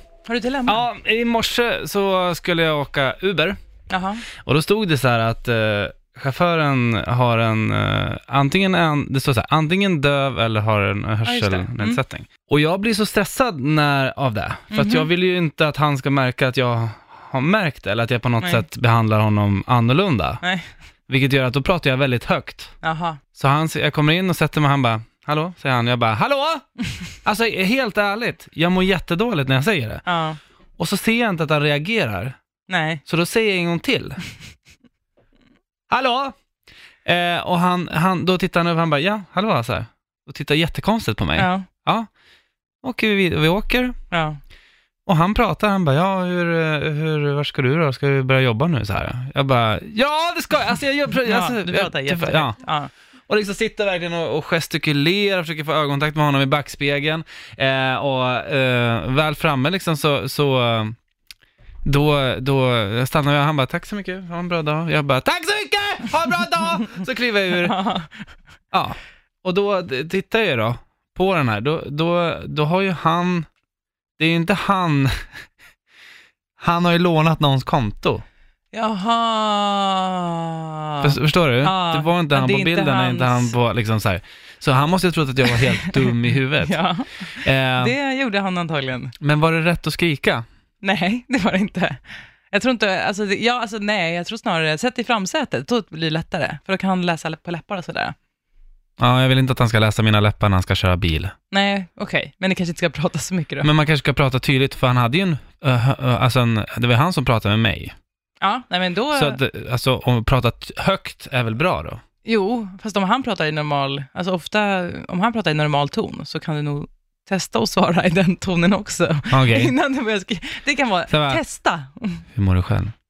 Har du dilemma? Ja, i morse så skulle jag åka Uber Jaha. och då stod det så här att eh, chauffören har en, eh, antingen en, det står så här, antingen döv eller har en just det. Mm. hörselnedsättning. Och jag blir så stressad när, av det, för att jag vill ju inte att han ska märka att jag har märkt det, eller att jag på något Nej. sätt behandlar honom annorlunda. Nej. Vilket gör att då pratar jag väldigt högt. Jaha. Så han, jag kommer in och sätter mig och han bara, hallå, säger han. Jag bara, hallå! Alltså helt ärligt, jag mår jättedåligt när jag säger det. Ja. Och så ser jag inte att han reagerar, Nej. så då säger jag en gång till. hallå! Eh, och han, han, då tittar han över, han bara, ja, hallå, så här. Och tittar jättekonstigt på mig. Ja. Ja. Och vi, vi åker, Ja. och han pratar, han bara, ja, hur, eh, hur, var ska du då? Ska du börja jobba nu så här? Jag bara, ja, det ska jag! Alltså, jag, jag, Ja, alltså, du pratar jag- jättehögt. ja. Ja. Och liksom sitter verkligen och, och gestikulerar, försöker få ögonkontakt med honom i backspegeln. Eh, och eh, väl framme liksom så, så eh, då, då stannar jag och han bara tack så mycket, ha en bra dag. Jag bara tack så mycket, ha en bra dag! Så kliver jag ur. Ja. Ja. Och då d- tittar jag då på den här, då, då, då har ju han, det är ju inte han, han har ju lånat någons konto. Jaha. Först- Förstår du? Ja. Det var inte Ja, han det är på inte bilden, det är inte han hans- på liksom så här. Så han måste ju ha trott att jag var helt dum i huvudet. Ja, Eh, det gjorde han antagligen. Men var det rätt att skrika? Nej, det var det inte. Jag tror inte, alltså, det- ja, alltså nej, jag tror snarare, sätt i framsätet, då blir det lättare, för då kan han läsa på läppar och sådär. Ja, jag vill inte att han ska läsa mina läppar när han ska köra bil. Nej, okej, men ni kanske inte ska prata så mycket då. Men man kanske ska prata tydligt, för han hade ju en, eh, eh, alltså en det var han som pratade med mig. Ja, nej men då, Så att, eh, alltså, att prata t- högt är väl bra då? jo, fast om han pratar i normal, alltså ofta, om han pratar i normal ton, så kan du nog testa att svara i den tonen också. Okej, Innan du börjar skriva. Det kan vara, Så bara- testa. hur mår du själv?